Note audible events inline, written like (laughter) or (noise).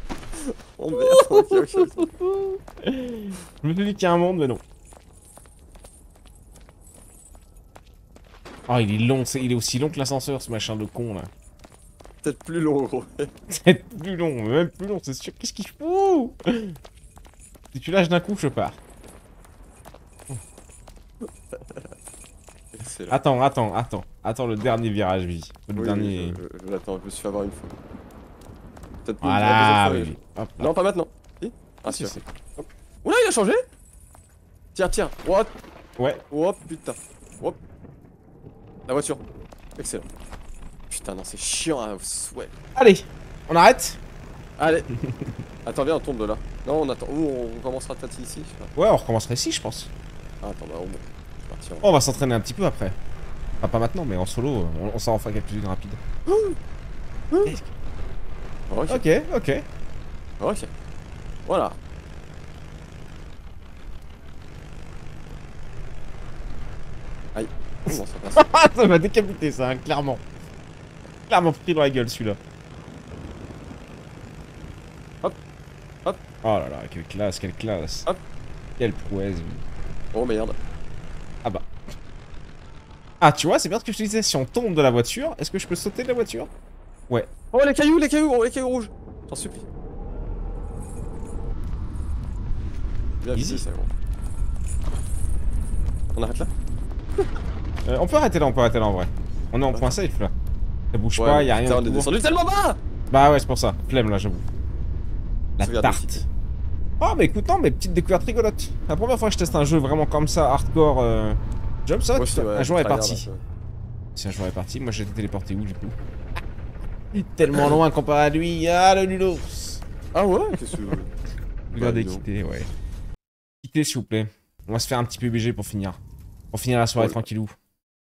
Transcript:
Oh merde, ok, ok. ok. Je me suis dit qu'il y a un monde, mais non. Oh, il est long, il est aussi long que l'ascenseur, ce machin de con là. Peut-être plus long, gros. C'est plus long, même plus long, c'est sûr. Qu'est-ce qu'il fout? Si tu lâches d'un coup, je pars. Attends, attends, attends. Attends le dernier virage, vie. Le Oui, dernier. je, je- je l'attends, je me suis fait avoir une fois. Peut-être Voilà, oui, fois. Hop. Non, pas maintenant. Si Ah, Si. Oula, il a changé Tiens, tiens. What Ouais. Oh putain. Hop. La voiture. Excellent. Putain, non, c'est chiant à souhait. Allez, on arrête Allez. (laughs) attends, viens, on tombe de là. Non, on attend. Ou on commencera peut-être ici, je sais pas. Ouais, on recommencerait ici, je pense. Ah, attends, bah, on On va s'entraîner un petit peu après. Enfin, pas maintenant, mais en solo, on, on s'en refait quelques-unes rapides. Que- Ok. Ok, ok. Ok. Voilà. Aïe. Comment ça passe Ah, (laughs) ça m'a décapité ça, hein, clairement. Clairement pris dans la gueule celui-là. Hop. Hop. Oh là là, quelle classe, quelle classe. Hop. Quelle prouesse. Oh merde. Ah, tu vois, c'est bien ce que je te disais. Si on tombe de la voiture, est-ce que je peux sauter de la voiture? Oh, les cailloux, les cailloux, oh, les cailloux rouges. J'en supplie. Bien visé, ça, gros. On arrête là? Euh, On peut arrêter là, on peut arrêter là en vrai. On est en point safe là. Ça bouge Ouais, pas, mais y a rien on est descendu tellement bas Bah ouais, c'est pour ça. Flemme là, j'avoue. La tarte. Oh, mais écoute, non, mais petite découverte rigolote. La première fois que je teste un jeu vraiment comme ça, hardcore, euh... jump shot, Moi aussi, ouais, un joueur est parti. Si un joueur est parti, moi j'ai été téléporté où du coup? Tellement loin comparé à lui, ah le nulos Ah ouais? Qu'est-ce que (laughs) Regardez, donc. quittez, ouais. Quittez s'il vous plaît. On va se faire un petit PBG pour finir. Pour finir la soirée Ouais. tranquillou.